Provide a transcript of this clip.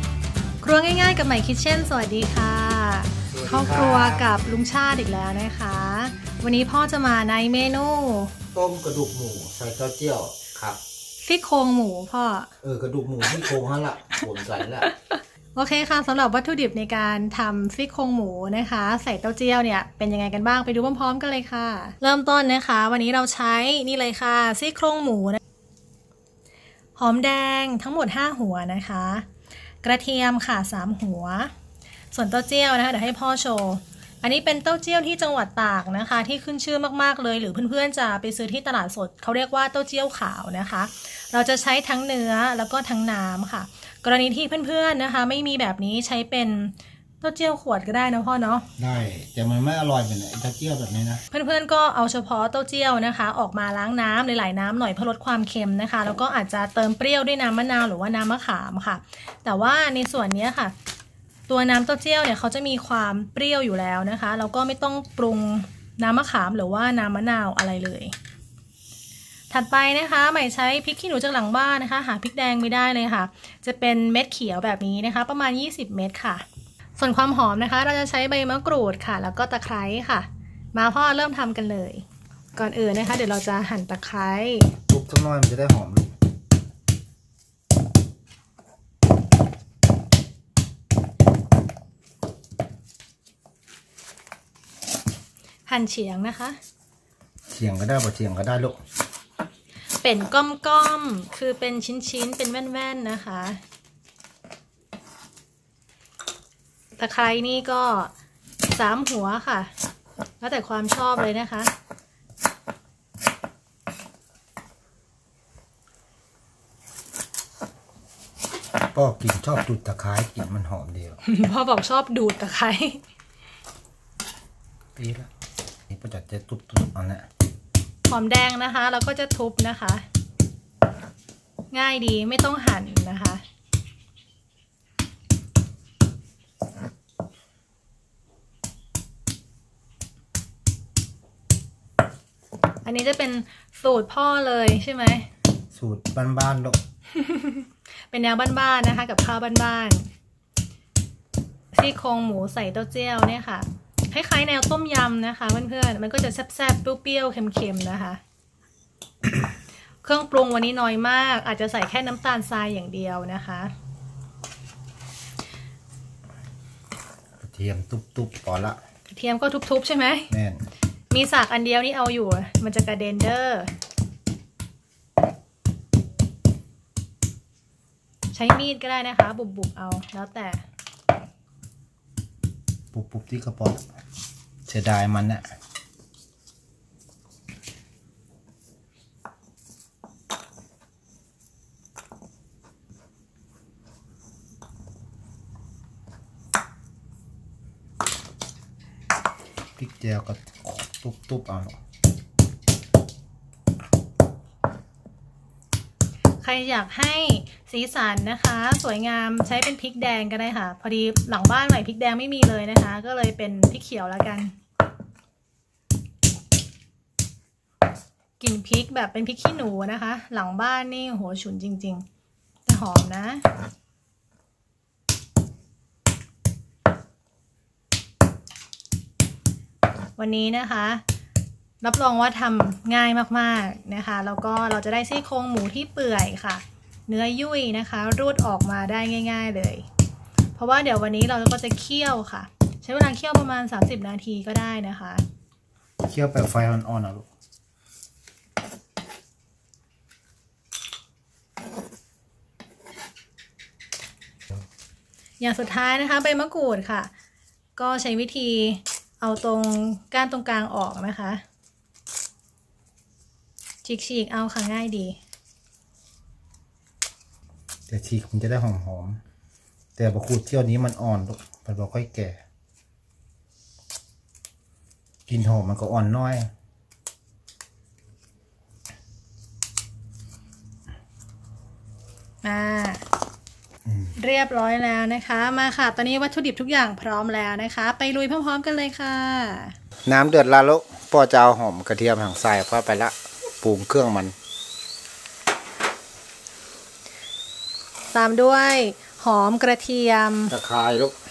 ง่าย ๆ กับใหม่คิทเช่นสวัสดีค่ะสวัสดีครับครอบครัวกับลุงชาติอีกแล้วนะคะ วันนี้พ่อจะมาในเมนู ต้มกระดูกหมูใส่เต้าเจี้ยวครับซี่โครงหมูพ่อ เออกระดูกหมูที่โครงฮะละผมใส่ละโอเคค่ะสำหรับวัตถุดิบในการทำซี่โครงหมูนะคะ ใส่เต้าเจี้ยวเนี่ยเป็นยังไงกันบ้างไปดูพร้อมๆกันเลยค่ะ เริ่มต้นนะคะ วันนี้เราใช้นี่เลยค่ะซี่โครงหมูนะหอมแดงทั้งหมด 5 หัวนะคะ กระเทียมค่ะ3หัว ส่วนเต้าเจี้ยวนะคะเดี๋ยวให้พ่อโชว์อันนี้เป็นเต้าเจี้ยวที่จังหวัดตากนะคะ ที่ขึ้นชื่อมากๆเลย หรือเพื่อนๆจะไปซื้อที่ตลาดสดเขาเรียกว่าเต้าเจี้ยวขาวนะคะ เราจะใช้ทั้งเนื้อแล้วก็ทั้งน้ำค่ะ กรณีที่เพื่อนๆนะคะ ไม่มีแบบนี้ใช้เป็น ต้าเจี้ยวขวดก็ได้นะพ่อเนาะได้แต่มันไม่อร่อยเหมือนไอ้เต้าเจี้ยวแบบนี้นะเพื่อนๆก็เอาเฉพาะเต้าเจี้ยวนะคะ ออกมาล้างน้ำหลายๆน้ำหน่อยเพื่อลดความเค็มนะคะ แล้วก็อาจจะเติมเปรี้ยวด้วยน้ำมะนาวหรือว่าน้ำมะขามค่ะ แต่ว่าในส่วนเนี้ยค่ะ ตัวน้ำเต้าเจี้ยวเนี่ยเขาจะมีความเปรี้ยวอยู่แล้วนะคะแล้วก็ไม่ต้องปรุงน้ำมะขามหรือว่าน้ำมะนาวอะไรเลยถัดไปนะคะใหม่ใช้พริกขี้หนูจากหลังบ้านนะคะ หาพริกแดงไม่ได้เลยค่ะ จะเป็นเม็ดเขียวแบบนี้นะคะ ประมาณ 20 เม็ดค่ะ ส่วนความหอมนะคะ เราจะใช้ใบมะกรูดค่ะ แล้วก็ตะไคร้ค่ะ มาพ่อเริ่มทำกันเลย ก่อนอื่นนะคะ เดี๋ยวเราจะหั่นตะไคร้ทุบสักหน่อยมันจะได้หอมลูกหั่นเฉียงนะคะเฉียงก็ได้บ่เฉียงก็ได้ลูกเป็นก้อมๆ คือเป็นชิ้นๆ เป็นแว่นๆ นะคะ ตะไคร้นี่ก็สามหัวค่ะ แล้วแต่ความชอบเลยนะคะก็กินชอบจุดตะไคร้กลินมันหอมดีหรอกพ่อบอกชอบดูดตะไคร้ปีละนี่ก็จะจะตุบๆเอาเนี่ยหอมแดงนะคะแล้วก็จะทุบนะคะ ง่ายดีไม่ต้องหั่นนะคะ อันนี้จะเป็นสูตรพ่อเลยใช่ไหม สูตรบ้านๆลูกเป็นแนวบ้านๆนะคะ กับข้าวบ้านๆซี่โครงหมูใส่เต้าเจี้ยวเนี่ยค่ะคล้ายๆแนวต้มยำนะคะเพื่อนๆมันก็จะแซ่บๆเปรี้ยวๆเค็มๆนะคะ เครื่องปรุงวันนี้น้อยมาก อาจจะใส่แค่น้ำตาลทรายอย่างเดียวนะคะกระเทียมตุบๆพอละกระเทียมก็ทุบๆใช่ไหมแม่น มีสากอันเดียวนี่เอาอยู่ มันจะกระเด็นเดอใช้มีดก็ได้นะคะ บุบๆเอา แล้วแต่ ปุบๆที่กระป๋องเสียดายมันน่ะพริกเจียวก็ ตุบเอาใครอยากให้สีสันนะคะ สวยงามใช้เป็นพริกแดงก็ได้ค่ะ พอดีหลังบ้านใหม่พริกแดงไม่มีเลยนะคะ ก็เลยเป็นพริกเขียวแล้วกันกลิ่นพริกแบบเป็นพริกขี้หนูนะคะ หลังบ้านนี่โหฉุนจริงๆแต่หอมนะ วันนี้นะคะ รับรองว่าทำง่ายมากๆนะคะ แล้วก็เราจะได้ซี่โครงหมูที่เปื่อยค่ะ เนื้อยุ่ยนะคะ รูดออกมาได้ง่าย ๆเลย เพราะว่าเดี๋ยววันนี้เราก็จะเคี่ยวค่ะ ใช้เวลาเคี่ยวประมาณ 30 นาทีก็ได้นะคะ เคี่ยวแบบไฟอ่อนๆนะลูกอย่างสุดท้ายนะคะใบมะกรูดค่ะ ก็ใช้วิธี เอาตรงก้านตรงกลางออกนะคะฉีกๆเอาค่ะง่ายดีแต่ฉีกมันจะได้หอมๆแต่บะขูดเที่ยวนี้มันอ่อนลูกมันบ่ค่อยแก่กินหอมมันก็อ่อนน้อย มา เรียบร้อยแล้วนะคะ มาค่ะ ตอนนี้วัตถุดิบทุกอย่างพร้อมแล้วนะคะ ไปลุยพร้อมๆกันเลยค่ะ น้ำเดือดและลูกพ่อจะเอาหอมกระเทียมหางใส่เข้าไปละปรุงเครื่องมัน ตามด้วยหหอมกระเทียม ตะไคร้ลูก